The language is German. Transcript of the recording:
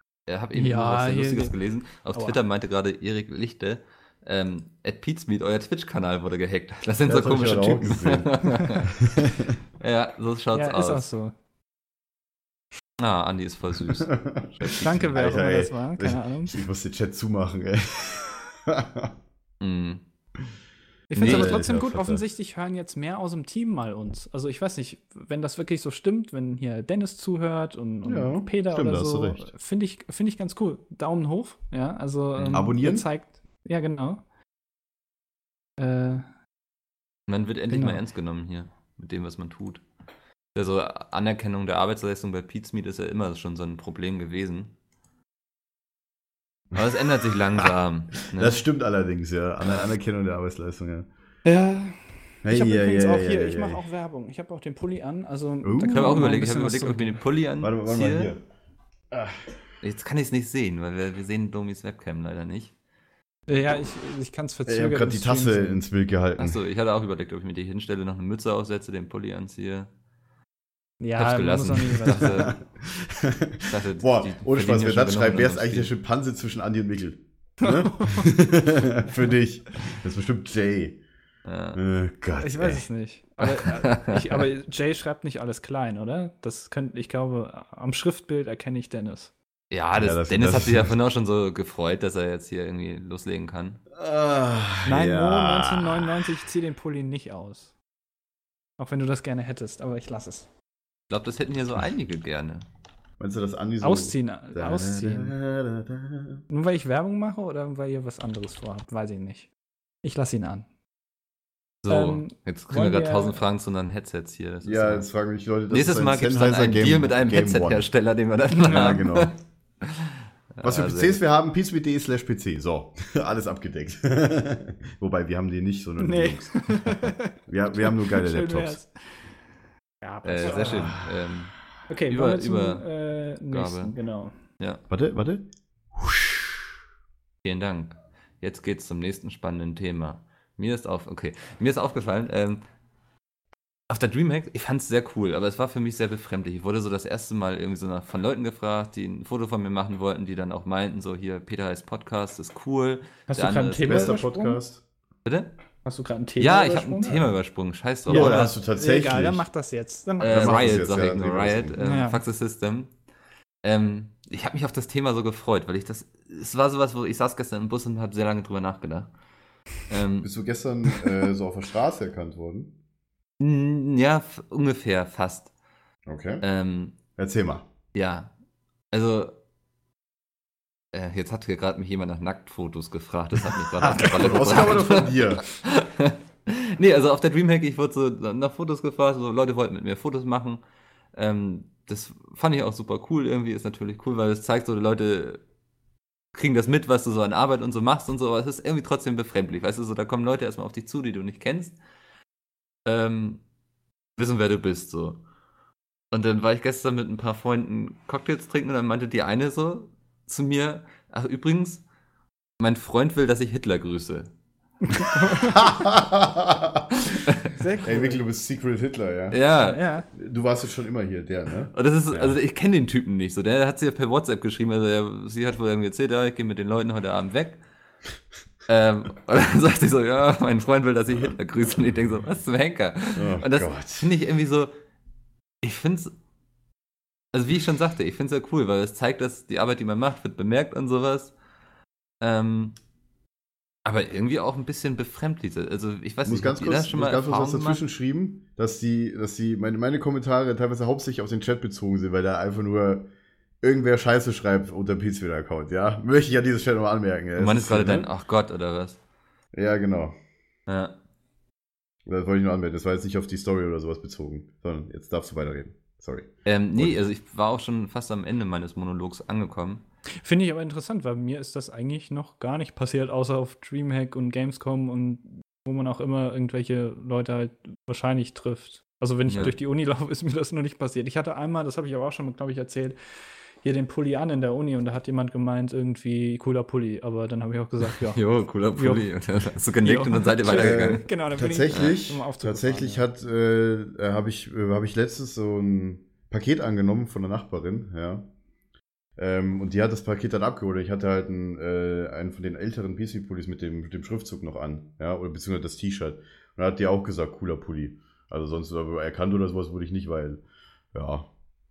Er habe Äh, eben Ja, noch was sehr hier- Lustiges gelesen. Auf Aua. Twitter meinte gerade Erik Lichte, ähm, at Pizmeet, euer Twitch-Kanal wurde gehackt. Das sind Ja, so das hab ich komische heute auch Typen. ja, so schaut's ja, ist auch aus. so. Ah, Andi ist voll süß. Schreibt Danke, wer auch Alter, immer ey. das war. Keine Ahnung. Ich, ich muss den Chat zumachen, ey. Mm. Ich finde es Nee, aber trotzdem Alter, gut. Vater. Offensichtlich hören jetzt mehr aus dem Team mal uns. Also ich weiß nicht, wenn das wirklich so stimmt, wenn hier Dennis zuhört und, und Ja, Peter stimmt, da oder hast du so, recht. finde ich, finde ich ganz cool. Daumen hoch, ja. Also ähm, Mhm. Abonnieren? ihr Zeigt, ja, genau. Äh, Man wird endlich Genau. mal ernst genommen hier mit dem, was man tut. Also Anerkennung der Arbeitsleistung bei Pizmeet ist ja immer schon so ein Problem gewesen. Aber es ändert sich langsam. Ne? Das stimmt allerdings, ja. An der Anerkennung der Arbeitsleistung, ja. ja, ich habe Ei, übrigens ei, auch ei, hier, ei, ich ei. mache auch Werbung. Ich habe auch den Pulli an. Also Oh. da kann ich habe auch man mal ein überlegt, ich habe bisschen was überlegt, ob ich mir zurück- den Pulli Warte anziehe. mal, warte mal hier. Jetzt kann ich es nicht sehen, weil wir, wir sehen Domis Webcam leider nicht. Ja, ich, ich kann es Ey, Ich verzögern. habe gerade die im Stream Tasse sehen. ins Bild gehalten. Achso, ich hatte auch überlegt, ob ich mir die hinstelle, noch eine Mütze aufsetze, den Pulli anziehe. Ja, hab's man muss gelassen. auch nie Ich dachte, übertreiben. ich dachte, Boah, die ohne Spaß, verdienen ja wer schon das genug schreibt, an wer ist unserem eigentlich der Spiel. Schimpanse zwischen Andi und Mikkel? Ne? Für dich. Das ist bestimmt Jay. Ja. Äh, Gott. Ich weiß ey. es nicht. Aber, äh, ich, aber Jay schreibt nicht alles klein, oder? Das könnt, ich glaube, am Schriftbild erkenne ich Dennis. Ja, das, Ja, das- Dennis das- hat sich ja vorhin auch schon so gefreut, dass er jetzt hier irgendwie loslegen kann. Ah, Nein, ja. Mo, 1999, ich ziehe den Pulli nicht aus. Auch wenn du das gerne hättest, aber ich lasse es. Ich glaube, das hätten ja so Hm. einige gerne. Meinst du, dass Andi so. Ausziehen, äh, Da, da, ausziehen. da, da, da. Nur weil ich Werbung mache oder weil ihr was anderes vorhabt, weiß ich nicht. Ich lasse ihn an. So, Ähm, jetzt kriegen wir wollen gerade wir- 1000 Fragen zu unseren Headsets hier. Das ist Ja, jetzt fragen mich Leute, das Nächstes ist ein Mal gibt es dann Sennheiser einen Game- Deal mit einem Game Headset-Hersteller, den wir dann One. machen. Ja, genau. Was für Ja, sehr PCs wir haben, peacebit.de slash PC. So, alles abgedeckt. Wobei, wir haben die nicht, sondern die Jungs. Wir, wir haben nur geile Schön Laptops. wär's. Ja, Äh, passt. sehr schön. Ähm, Okay, Über- über, wir zum, über- äh, nächsten, genau. Warte, warte. vielen Dank. Jetzt geht's zum nächsten spannenden Thema. Mir ist auf, okay, mir ist aufgefallen, ähm, auf der Dreamhack, ich fand's sehr cool, aber es war für mich sehr befremdlich. Ich wurde so das erste Mal irgendwie so nach, von Leuten gefragt, die ein Foto von mir machen wollten, die dann auch meinten, so hier, Peter heißt Podcast, ist cool. Hast Der du gerade andere ein ist Thema Bester übersprungen? Podcast. Bitte? Hast du gerade ein Thema Ja, ich habe ein übersprungen? Thema übersprungen, scheiß drauf. Oh, Ja, da hast du tatsächlich. Ähm, Egal, dann mach das jetzt. Dann mach Äh, Das das. macht es Riot, jetzt, sag ja, ich die nur, weiß Riot, nicht. ähm, Ja. Fuck the System. Ähm, ich habe mich auf das Thema so gefreut, weil ich das, es war sowas, wo ich saß gestern im Bus und habe sehr lange drüber nachgedacht. Ähm, Bist du gestern äh, so auf der Straße erkannt worden? n- ja, f- ungefähr, fast. Okay. Ähm, Erzähl mal. ja, also Äh, jetzt hat hier gerade mich jemand nach Nacktfotos gefragt. Das hat mich gerade aus der Rolle Ausgabe oder von gebracht. dir? nee, also auf der Dreamhack, ich wurde so nach Fotos gefragt, so Leute wollten mit mir Fotos machen. Ähm, das fand ich auch super cool. Irgendwie ist natürlich cool, weil es zeigt, so die Leute kriegen das mit, was du so an Arbeit und so machst und so, aber es ist irgendwie trotzdem befremdlich. Weißt du, so da kommen Leute erstmal auf dich zu, die du nicht kennst. Ähm, wissen, wer du bist, so. Und dann war ich gestern mit ein paar Freunden Cocktails trinken und dann meinte die eine so zu mir, ach übrigens, mein Freund will, dass ich Hitler grüße. Sehr cool. Ey, Mikkel, du bist Secret Hitler, ja? Ja, ja. Du warst jetzt schon immer hier, der, ne? Und das ist, Ja. also ich kenne den Typen nicht so. Der hat sie ja per WhatsApp geschrieben. Also er, sie hat wohl irgendwie erzählt, ja, ich gehe mit den Leuten heute Abend weg. ähm, und dann sagt sie so, ja, mein Freund will, dass ich Hitler grüße. Und ich denke so, was zum Henker? Oh Und das Gott. finde ich irgendwie so, ich finde es, also wie ich schon sagte, ich finde es ja cool, weil es zeigt, dass die Arbeit, die man macht, wird bemerkt und sowas. Ähm, aber irgendwie auch ein bisschen befremdlich. Also ich weiß Ich muss nicht, ganz habt ihr da kurz, muss ganz kurz was Erfahrungen gemacht? dazwischen schrieben, dass die, dass die meine, meine Kommentare teilweise hauptsächlich auf den Chat bezogen sind, weil da einfach nur irgendwer Scheiße schreibt unter Peaceville Account, ja? Möchte ich an dieser Stelle nochmal anmerken. Ja, Du meinst Das gerade ne? dein, ach Gott, oder was? Ja, genau. Ja. Das wollte ich nur anmerken. Das war jetzt nicht auf die Story oder sowas bezogen, sondern jetzt darfst du weiterreden. Sorry. Ähm, nee, also ich war auch schon fast am Ende meines Monologs angekommen. Finde ich aber interessant, weil mir ist das eigentlich noch gar nicht passiert, außer auf Dreamhack und Gamescom und wo man auch immer irgendwelche Leute halt wahrscheinlich trifft. Also wenn ich Ja. durch die Uni laufe, ist mir das noch nicht passiert. Ich hatte einmal, das habe ich aber auch schon, glaube ich, erzählt, hier den Pulli an in der Uni und da hat jemand gemeint, irgendwie cooler Pulli. Aber dann habe ich auch gesagt, ja. Jo, cooler Pulli. Und dann hast du genickt und dann seid ihr weitergegegangen. genau, dann bin äh, Tatsächlich, ich, um aufzugefahren, tatsächlich ja. hat, äh, äh, habe ich, äh, hab ich letztens so ein Paket angenommen von der Nachbarin, ja. Ähm, und die hat das Paket dann abgeholt. Ich hatte halt einen, äh, einen von den älteren PC-Pullis mit dem, mit dem Schriftzug noch an, ja, oder beziehungsweise das T-Shirt. Und da hat die auch gesagt, cooler Pulli. Also sonst aber erkannt oder sowas wurde ich nicht, weil, ja.